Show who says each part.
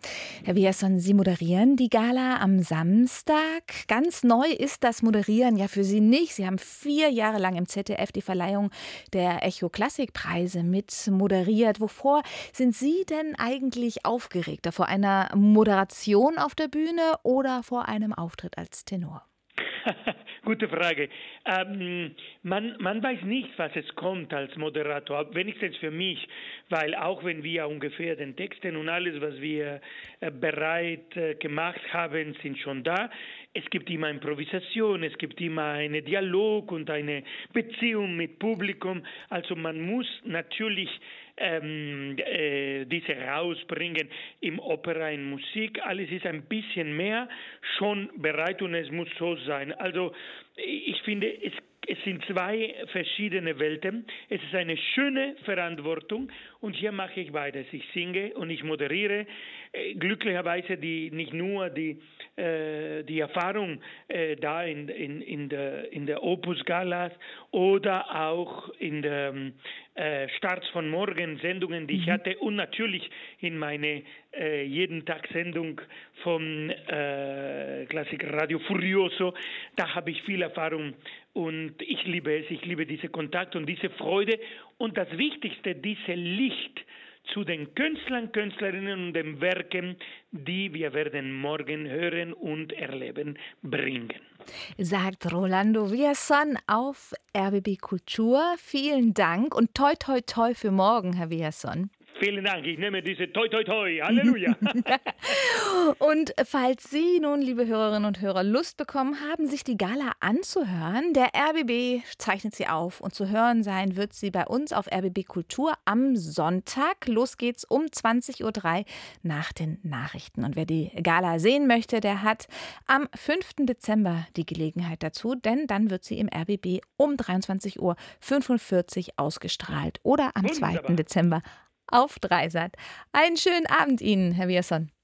Speaker 1: Herr Wierson, Sie moderieren die Gala am Samstag. Ganz neu ist das Moderieren ja für Sie nicht. Sie haben vier Jahre lang im ZDF die Verleihung der Echo Klassikpreise mit moderiert. Wovor sind Sie denn eigentlich aufgeregter? Vor einer Moderation auf der Bühne oder vor einem Auftritt als Tenor?
Speaker 2: Gute Frage. Ähm, man, man weiß nicht, was es kommt als Moderator, wenigstens für mich, weil auch wenn wir ungefähr den Texten und alles, was wir äh, bereit äh, gemacht haben, sind schon da, es gibt immer Improvisation, es gibt immer einen Dialog und eine Beziehung mit Publikum. Also man muss natürlich ähm, äh, diese rausbringen im Opera, in Musik. Alles ist ein bisschen mehr schon bereit und es muss so sein. Also ich finde, es es sind zwei verschiedene Welten. Es ist eine schöne Verantwortung und hier mache ich beides. Ich singe und ich moderiere. Äh, glücklicherweise die, nicht nur die, äh, die Erfahrung äh, da in, in, in, der, in der Opus Galas oder auch in der äh, Starts von Morgen Sendungen, die mhm. ich hatte und natürlich in meine äh, jeden Tag Sendung vom äh, Klassiker Radio Furioso. Da habe ich viel Erfahrung und ich liebe es. Ich liebe diese Kontakt und diese Freude und das Wichtigste, diese Licht zu den Künstlern, Künstlerinnen und den Werken, die wir werden morgen hören und erleben, bringen.
Speaker 1: Sagt Rolando Villazon auf RBB Kultur. Vielen Dank und toi toi toi für morgen, Herr Villazon.
Speaker 2: Vielen Dank. Ich nehme diese Toi Toi Toi. Halleluja.
Speaker 1: und falls Sie nun, liebe Hörerinnen und Hörer, Lust bekommen haben, sich die Gala anzuhören, der RBB zeichnet sie auf und zu hören sein wird sie bei uns auf RBB Kultur am Sonntag. Los geht's um 20.03 Uhr nach den Nachrichten. Und wer die Gala sehen möchte, der hat am 5. Dezember die Gelegenheit dazu, denn dann wird sie im RBB um 23.45 Uhr ausgestrahlt oder am Wunderbar. 2. Dezember auf Dreisat. Einen schönen Abend Ihnen, Herr Wierson.